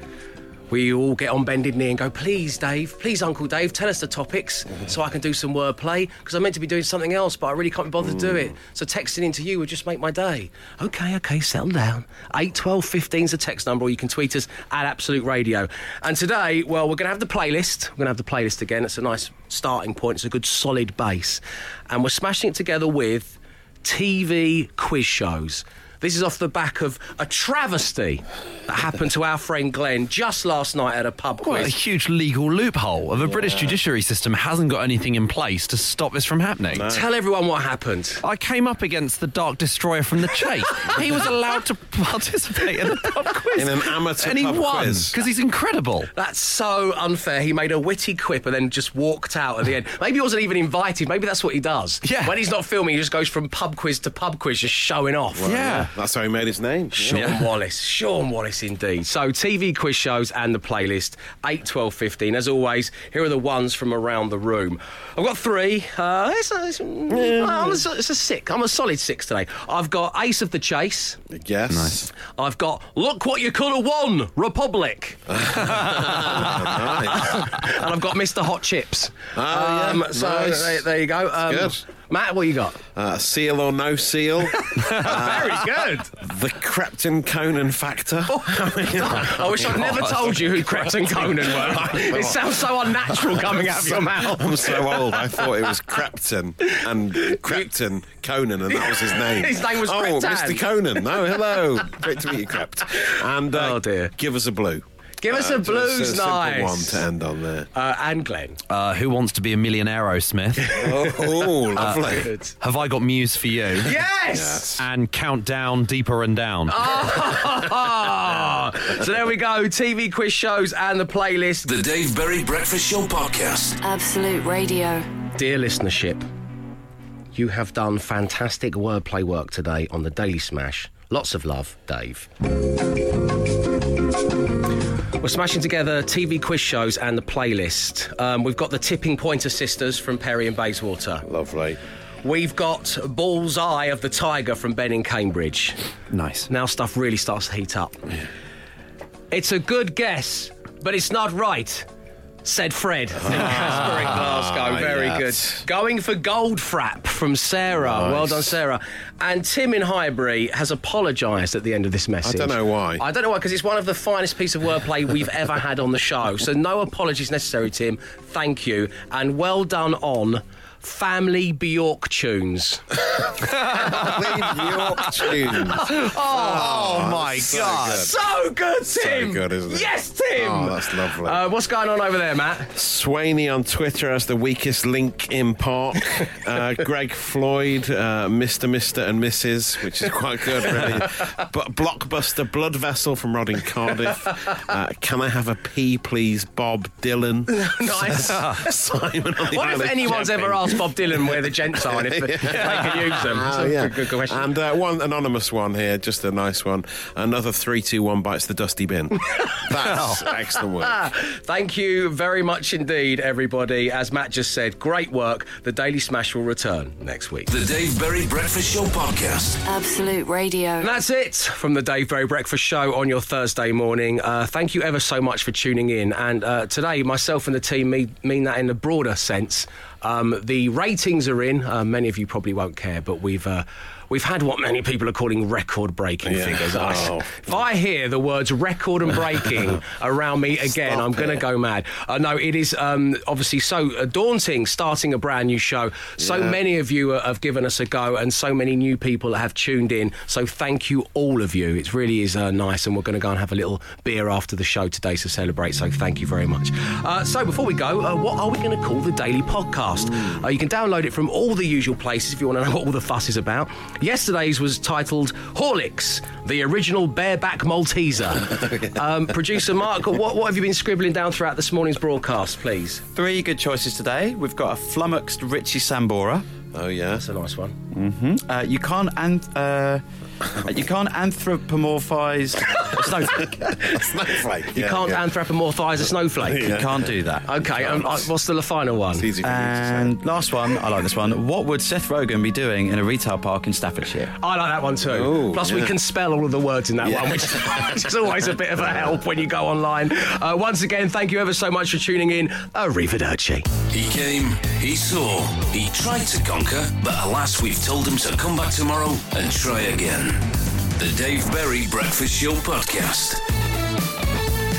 We all get on bended knee and go, please, Dave, please, Uncle Dave, tell us the topics so I can do some wordplay because I'm meant to be doing something else, but I really can't be bothered to do it. Mm. So texting into you would just make my day. Okay, okay, settle down. 8, 12, 15 is the text number, or you can tweet us at Absolute Radio. And today, well, we're going to have the playlist. We're going to have the playlist again. It's a nice starting point, it's a good solid base. And we're smashing it together with TV quiz shows. This is off the back of a travesty that happened to our friend Glenn just last night at a pub quiz. What a huge legal loophole of a British judiciary system hasn't got anything in place to stop this from happening. Tell everyone what happened. I came up against the Dark Destroyer from the Chase. he was allowed to participate in a pub quiz. In an amateur and he won because he's incredible. That's so unfair. He made a witty quip and then just walked out at the end. Maybe he wasn't even invited. Maybe that's what he does. Yeah. When he's not filming, he just goes from pub quiz to pub quiz, just showing off. Yeah. That's how he made his name. Shaun Yeah. Wallace. Shaun Wallace, indeed. So, TV quiz shows and the playlist 8, 12, 15. As always, here are the ones from around the room. I've got three. Uh, it's, a, it's, a- I'm a, it's a six. I'm a solid six today. I've got Ace of the Chase. Yes. Nice. I've got Look What You Could Have Won, Republic. And I've got Mr. Hot Chips. Oh, yeah. So, Nice. there, there you go. Um, good. Matt, what you got? Uh, seal or no seal? Very good. the Crepton Conan factor. I wish I'd never told you who Crepton Conan were. It sounds so unnatural coming out of your mouth. I'm so old. I thought it was Crepton and Crepton Conan, and that was his name. His name was Oh, Creptan. Mr. Conan. No, hello. Great to meet you, Crept. And uh, Oh, dear. give us a blue. Give us Uh, a just blues, simple one to end on there. Uh, and Glenn. Uh, who wants to be a millionaire, Aerosmith? Oh, lovely. Good. Have I got Muse for you? Yes! And count down deeper and down. Ah! so there we go. TV quiz shows and the playlist. The Dave Berry Breakfast Show Podcast. Absolute Radio. Dear listenership, you have done fantastic wordplay work today on the Daily Smash. Lots of love, Dave. We're smashing together TV quiz shows and the playlist. Um, we've got the Tipping Pointer Sisters from Perry and Bayswater. Lovely. We've got Bullseye of the Tiger from Ben in Cambridge. Nice. Now stuff really starts to heat up. It's a good guess, but it's not right, said Fred Casper in Glasgow. Ah, very yes. good. Going for Goldfrapp from Sarah. Well done, Sarah. And Tim in Highbury has apologised at the end of this message. I don't know why. I don't know why, because it's one of the finest piece of wordplay we've ever had on the show. So no apologies necessary, Tim. Thank you. And well done on Family Bjork tunes. York tunes. Oh, my so God. good. So good, Tim. So good, isn't it? Yes, Tim. Oh, that's lovely. Uh, what's going on over there, Matt? Swaney on Twitter as the weakest Linkin Park. Uh, Greg Floyd, uh, Mr. Mr. and Mrs., which is quite good, really. but Blockbuster Blood Vessel from Rod in Cardiff. Uh, can I have a pee, please, Bob Dylan? Nice. Simon on the What if anyone's Sheppey. ever asked Bob Dylan where the gents are and if, if they can use them? It's Oh, a yeah. good, good question. And uh, one anonymous one here, just a nice one. Another three, two, one bites the dusty bin. That's excellent work. Thank you very much indeed, everybody. As Matt just said, great work. The Daily Smash will return next week. The Dave Berry Breakfast Show Podcast. Absolute Radio. And that's it from the Dave Berry Breakfast Show on your Thursday morning. Uh, thank you ever so much for tuning in. And uh, today, myself and the team mean, mean that in a broader sense. Um, the ratings are in. Uh, many of you probably won't care, but we've. Uh, We've had what many people are calling record-breaking Yeah. figures. Oh. If I hear the words "record" and "breaking" around me again, Stop I'm going to go mad. Uh, no, it is um, obviously so uh, daunting starting a brand new show. So Yeah. many of you have given us a go, and so many new people have tuned in. So thank you, all of you. It really is uh, nice, and we're going to go and have a little beer after the show today to celebrate. So thank you very much. Uh, so before we go, uh, what are we going to call the daily podcast? Uh, you can download it from all the usual places if you want to know what all the fuss is about. Yesterday's was titled Horlicks, the original bareback Malteser. um, Producer Mark, what, what have you been scribbling down throughout this morning's broadcast, please? Three good choices today. We've got a flummoxed Richie Sambora. Oh, yeah. That's a nice one. Uh, you can't And. uh, you can't anthropomorphize a snowflake. Snowflake. You yeah, can't yeah. anthropomorphise a snowflake. You can't do that. Okay, um, uh, what's the final one? It's easy for you to And last one, I like this one. What would Seth Rogen be doing in a retail park in Staffordshire? I like that one too. Ooh, Plus, we can spell all of the words in that one, which which is always a bit of a help when you go online. Uh, once again, thank you ever so much for tuning in. Arrivederci. He came, he saw, he tried to conquer, but alas, we've told him to come back tomorrow and try again. The Dave Berry Breakfast Show Podcast.